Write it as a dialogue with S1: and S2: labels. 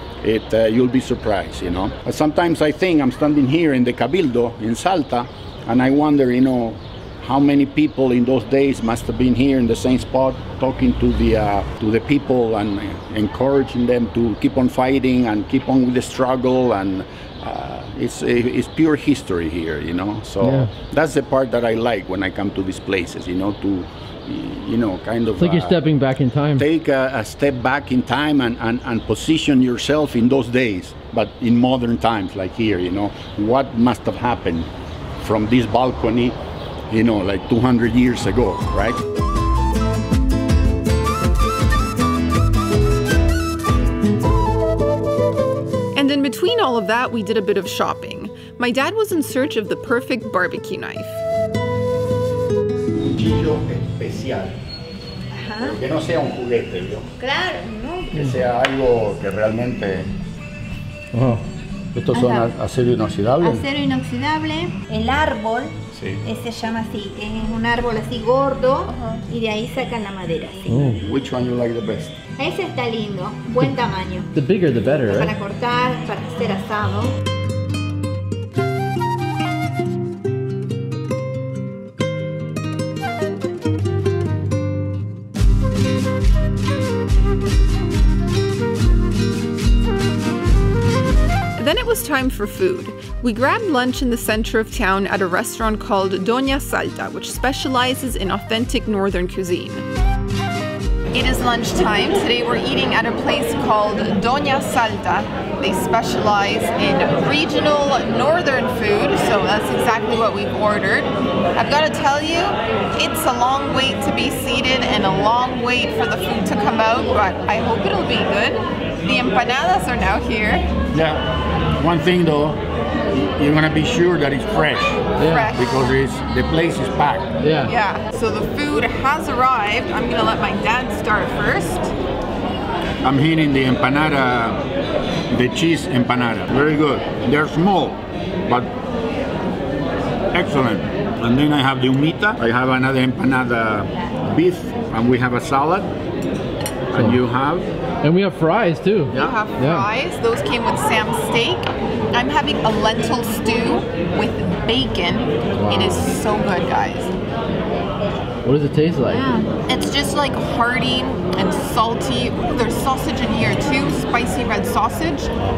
S1: it uh, you'll be surprised, you know. Sometimes I think I'm standing here in the Cabildo in Salta, and I wonder, you know, how many people in those days must have been here in the same spot talking to the uh, to the people and encouraging them to keep on fighting and keep on with the struggle and uh, it's it's pure history here you know so
S2: Yeah.
S1: that's the part that I like when I come to these places you know to you know kind of
S2: It's like you're stepping back in time.
S1: take a, a step back in time and, and, and position yourself in those days, but in modern times, like here, you know, what must have happened from this balcony, you know, like 200 years ago, right?
S3: And in between all of that, we did a bit of shopping. My dad was in search of the perfect barbecue knife.
S1: Especial, que no sea un juguete, ¿vio?
S4: Claro, ¿no?
S1: que sea algo que realmente...
S2: Oh.
S1: Estos son
S4: Ajá.
S1: acero inoxidable.
S4: Acero inoxidable, el árbol,
S1: Sí.
S4: ese se llama así, es un árbol así gordo y de ahí sacan la madera. sí.
S2: Oh.
S1: Which one you like the best?
S4: Ese está lindo, buen tamaño.
S2: The bigger the better,
S4: Para
S2: right?
S4: cortar, para hacer asado.
S3: Was time for food. We grabbed lunch in the center of town at a restaurant called Doña Salta, which specializes in authentic northern cuisine. It is lunchtime. Today we're eating at a place called Doña Salta. They specialize in regional northern food, so that's exactly what we've ordered. I've got to tell you, it's a long wait to be seated and a long wait for the food to come out, but I hope it'll be good. The empanadas are now here.
S1: Yeah. One thing though, you're gonna be sure that it's fresh
S2: Yeah.
S3: Fresh.
S1: because it's, the place is packed.
S2: Yeah.
S3: Yeah, so the food has arrived. I'm gonna let my dad start first.
S1: I'm hitting the empanada, the cheese empanada. Very good. They're small, but excellent. And then I have the humita. I have another empanada beef, and we have a salad. And you have
S2: And we have fries too.
S3: We have
S2: Yeah.
S3: fries. Those came with Sam's steak. I'm having a lentil stew with bacon. It is so good, guys.
S2: What does it taste like?
S3: It's just like hearty and salty. Ooh, there's sausage in here too, spicy red sausage.